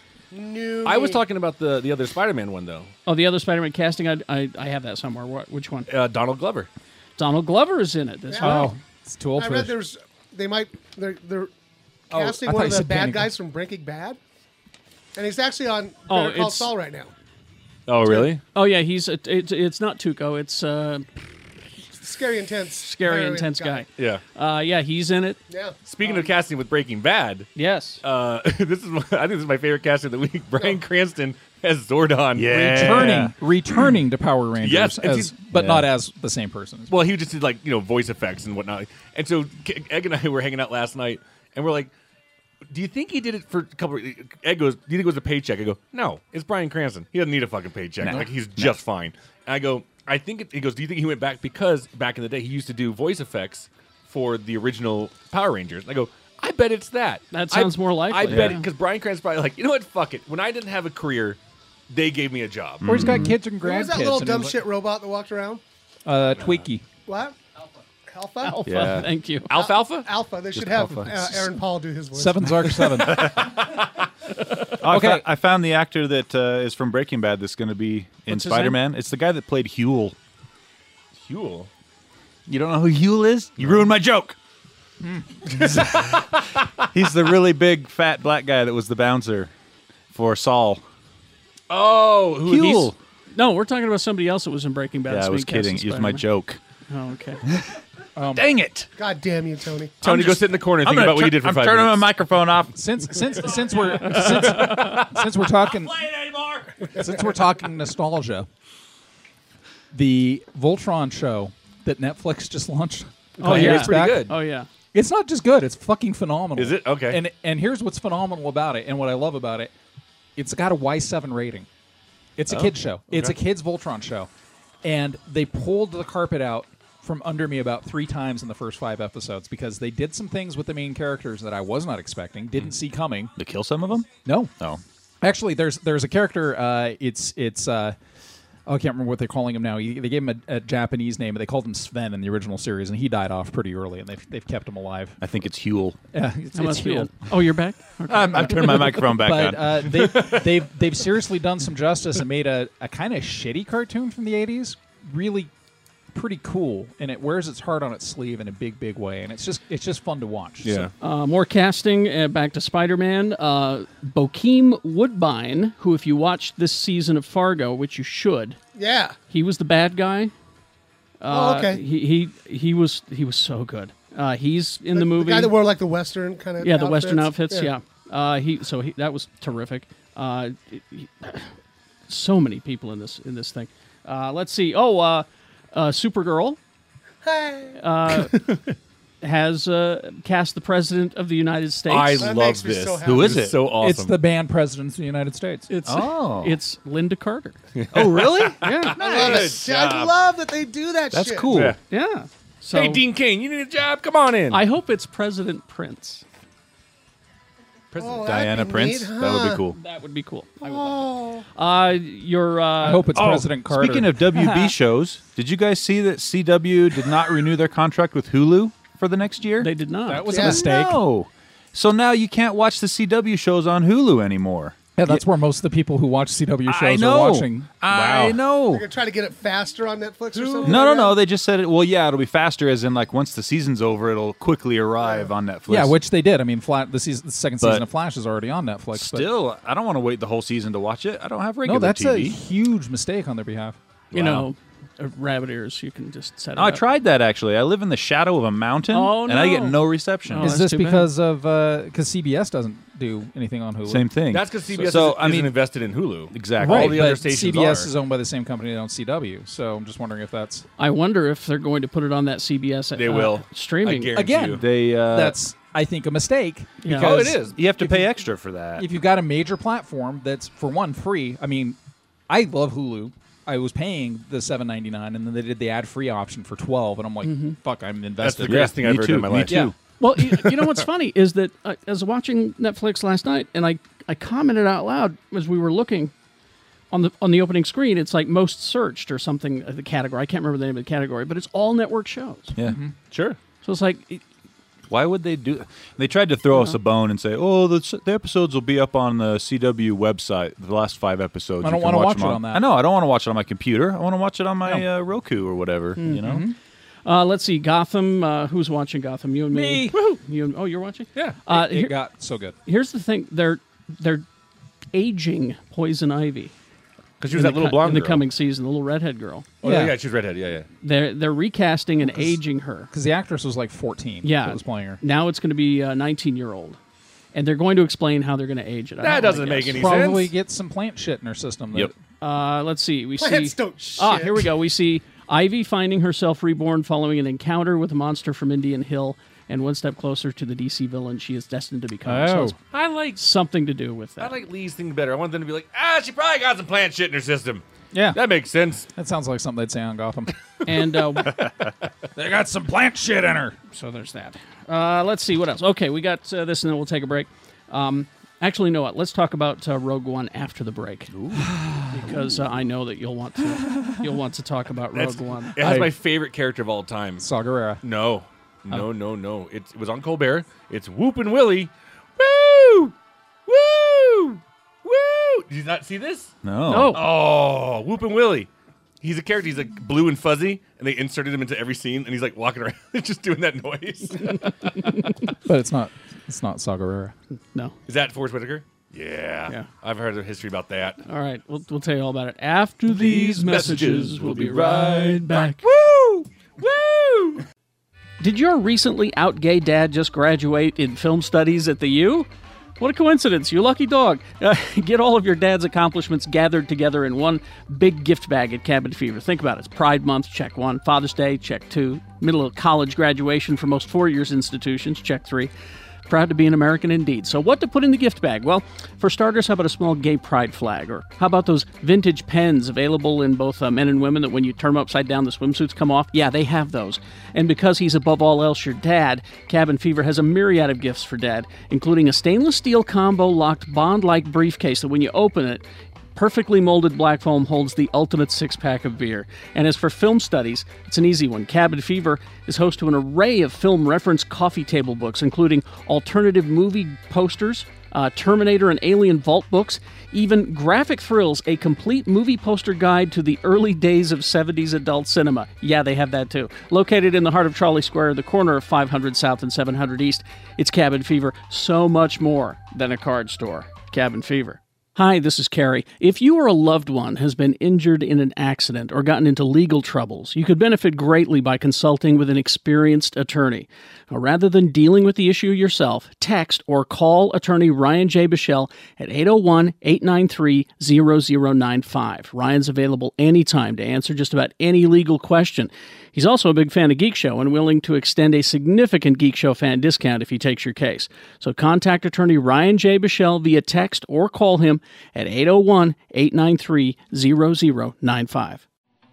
New I was talking about the, the other Spider Man one, though. Oh, the other Spider-Man casting. I, I, I have that somewhere. What? Which one? Uh, Donald Glover. Donald Glover is in it. This Yeah. week. Oh, it's too old I for read this. there's they might they're they're Oh, casting I one thought of you the said bad Danny Gr- guys from Breaking Bad, and he's actually on Oh, Better Call it's- Saul right now. Oh, really? Oh yeah, he's a, it's it's not Tuco. It's uh, Scary intense, scary, very intense guy. Yeah. Uh, yeah, he's in it. Yeah, Speaking of casting with Breaking Bad, Yes. Oh. uh, this is my, I think this is my favorite cast of the week. Brian Cranston as Zordon. Returning, returning to Power Rangers, Yes, and as, he's- but Yeah. not as the same person. as- Well, he just did like you know voice effects and whatnot. And so K- Egg and I were hanging out last night, and we're like, "Do you think he did it for a couple?" Of, Egg goes, "Do you think it was a paycheck?" I go, "No, it's Brian Cranston. He doesn't need a fucking paycheck. Like he's just fine." And I go, "I think." It, he goes, "Do you think he went back because back in the day he used to do voice effects for the original Power Rangers?" And I go. I bet it's that. That I- sounds more I likely, bet yeah. it because Brian Cranston probably like you know what? Fuck it. When I didn't have a career, they gave me a job. or Mm-hmm. he's got kids and Who was grandkids. that little and dumb he's shit robot that walked around? like, Uh, Tweaky. What? Alpha. Alpha? Alpha, Yeah. thank you. Alfalfa? Alpha. They Just should have Alpha. uh, Aaron Paul do his voice. Seven Zark Seven. Oh, I Okay. fo- I found the actor that uh, is from Breaking Bad that's going to be in What's his Spider Man. It's the guy that played Huel. Huel? You don't know who Huel is? You ruined my joke. Hmm. He's the really big, fat black guy that was the bouncer for Saul. Oh, who he's- Huel. No, we're talking about somebody else that was in Breaking Bad. yeah, I that's was being cast kidding. as It was my Spider-Man. joke. Um, Oh, okay. Um, Dang it! God damn you, Tony. Tony, go sit in the corner and I'm think gonna about what you turn- did for I'm five turning minutes. my microphone off. Since since since we're since, since we're talking since we're talking nostalgia, the Voltron show that Netflix just launched. a couple Oh, yeah. days It's pretty back, good. Oh, yeah. It's not just good; it's fucking phenomenal. Is it? Okay. And and here's what's phenomenal about it, and what I love about it, it's got a Y7 rating. It's a Oh, kids show. It's a okay. kids Voltron show, and they pulled the carpet out from under me about three times in the first five episodes because they did some things with the main characters that I was not expecting, didn't see coming. To kill some of them? No, No. Actually, there's there's a character. Uh, it's it's. Uh, oh, I can't remember what they're calling him now. He, they gave him a, a Japanese name, but they called him Sven in the original series, and he died off pretty early, and they've, they've kept him alive. I think it's Huel. Yeah, it's, That it's must be Huel. it. Oh, you're back. Okay. I'm, I'm turning my microphone back but on. uh, they, they've they've seriously done some justice and made a, a kind of shitty cartoon from the '80s really pretty cool, and it wears its heart on its sleeve in a big, big way, and it's just it's just fun to watch. So- Yeah. Uh, more casting. Uh, back to Spider Man. Uh, Bokeem Woodbine, who, if you watched this season of Fargo, which you should, Yeah. he was the bad guy. Uh, oh, okay. He, he he was he was so good. Uh, he's in the, movie. guy that wore like the Western kind of yeah, the Western outfits. Yeah. Uh, he so he, that was terrific. Uh, it- he- so many people in this in this thing. Uh, let's see. Oh, uh, uh, Supergirl uh, has uh, cast the president of the United States. I That love makes me this. so happy. Who is This it? So awesome. It's the banned presidents of the United States. it's Oh. it's Linda Carter. oh, really? Yeah, I love, it. Good I job. love that they do that That's shit. cool. Yeah. yeah. So Hey, Dean Kane, you need a job? Come on in. I hope it's President Prince. Oh, that'd Diana be Prince. neat, That would be huh? cool. That would be cool. Oh, I would love that. Uh, your uh, I hope it's President Carter. Oh, Speaking of WB shows, did you guys see that CW did not renew their contract with Hulu for the next year? they did not. that was Yeah. a mistake. No. So now you can't watch the CW shows on Hulu anymore. Yeah, that's where most of the people who watch CW I shows know. are watching. I know. They're gonna try to get it faster on Netflix or something. No, no, like no. that? They just said it. Well, yeah, it'll be faster, as in like once the season's over, it'll quickly arrive on Netflix. Yeah, which they did. I mean, Fla the, season, the second But- season of Flash is already on Netflix. still, I don't want to wait the whole season to watch it. I don't have but regular no, that's a TV. huge mistake on their behalf. you Wow. know, uh, rabbit ears. You can just set. It No, Oh, I up. tried that actually. I live in the shadow of a mountain, Oh, and I get no. no reception. Oh, is that's this too bad. because of uh, because CBS doesn't do anything on Hulu? Same thing. That's because CBS So, is, I mean, invested in Hulu. exactly. right? All the but other stations CBS are. is owned by the same company that owns CW, so I'm just wondering if that's I wonder if they're going to put it on that CBS. They uh, will. I streaming. guarantee Again, you. They uh, that's I think a mistake. Yeah. oh, because it is. you have to pay extra for that. if you've got a major platform that's for one free, I mean, I love Hulu. I was paying the seven ninety nine, and then they did the ad free option for twelve, and I'm like, fuck, I'm That's the invested. greatest thing I've me ever too, done in my me life. too. yeah. Mm-hmm. Well, you, you know what's funny is that I, I was watching Netflix last night, and I I commented out loud as we were looking on the on the opening screen. It's like most searched or something. uh, The category I can't remember the name of the category, but it's all network shows. Yeah, Mm-hmm. sure. So it's like it, Why would they do? They tried to throw us a bone and say, "Oh, the, s- the episodes will be up on the CW website. The last five episodes. I don't You can wanna watch them it on that. I know. I don't want to watch it on my computer. I want to watch it on my uh, Roku or whatever. Mm-hmm. You know. hmm. uh, let's see, Gotham. Uh, who's watching Gotham? You and me. Me. You and, oh, you're watching. Yeah, Uh, it, it here- got so good. Here's the thing. They're they're aging Poison Ivy Because she in, was the, that little co- blonde in the girl. coming season, the little redhead girl. Oh, yeah. Yeah. yeah, she's redhead. Yeah, yeah. They're they're recasting and aging her. because the actress was like 14. Yeah, that was playing her. Now it's going to be a 19 year old, and they're going to explain how they're going to age it. I That don't wanna doesn't make guess. any Probably sense. get some plant shit in her system. That, Yep. Uh, let's see. We Plants see. don't shit. Ah, here we go. We see Ivy finding herself reborn following an encounter with a monster from Indian Hill, and one step closer to the DC villain she is destined to become. So Oh. it's I like something to do with I that. like Lee's thing better. I want them to be like, ah, she probably got some plant shit in her system. Yeah, That makes sense. that sounds like something they'd say on Gotham. and uh, they got some plant shit in her. So there's that. Uh, let's see what else. Okay, we got uh, this, and then we'll take a break. Um, Actually, you know what? Let's talk about uh, Rogue One after the break, because uh, I know that you'll want to you'll want to talk about Rogue That's, One. It has my favorite character of all time. Saw Gerrera. No, no, no, no. It, it was on Colbert. It's Whoopin' Willie. Woo! Woo! Woo! Did you not see this? No. No. Oh, Whoopin' Willie. He's a character. He's like blue and fuzzy, and they inserted him into every scene, and he's like walking around just doing that noise. But it's not. It's not Sagarera. No. Is that Forrest Whitaker? Yeah. Yeah. I've heard of history about that. All right, we'll, we'll tell you all about it after these messages. We'll be right back. Woo! Woo! Did your recently out gay dad just graduate in film studies at the U? What a coincidence, you lucky dog. Uh, get all of your dad's accomplishments gathered together in one big gift bag at Cabin Fever. Think about it. It's Pride Month, check one. Father's Day, check two. Middle of college graduation for most four years institutions, check three. Proud to be an American indeed. So, what to put in the gift bag? Well, for starters, how about a small gay pride flag? Or how about those vintage pens available in both uh, men and women that when you turn them upside down, the swimsuits come off? Yeah, they have those. And because he's above all else your dad, Cabin Fever has a myriad of gifts for dad, including a stainless steel combo locked bond like briefcase that when you open it, Perfectly molded black foam holds the ultimate six pack of beer. And as for film studies, it's an easy one. Cabin Fever is host to an array of film reference coffee table books, including alternative movie posters, uh, Terminator and Alien Vault books, even Graphic Thrills, a complete movie poster guide to the early days of 70s adult cinema. Yeah, they have that too. Located in the heart of Charlie Square, the corner of 500 South and 700 East, it's Cabin Fever, so much more than a card store. Cabin Fever. Hi, this is Carrie. If you or a loved one has been injured in an accident or gotten into legal troubles, you could benefit greatly by consulting with an experienced attorney. Now, rather than dealing with the issue yourself, text or call attorney Ryan J. Bichelle at 801 893 0095. Ryan's available anytime to answer just about any legal question. He's also a big fan of Geek Show and willing to extend a significant Geek Show fan discount if he takes your case. So contact attorney Ryan J. Bichelle via text or call him at 801 893 0095.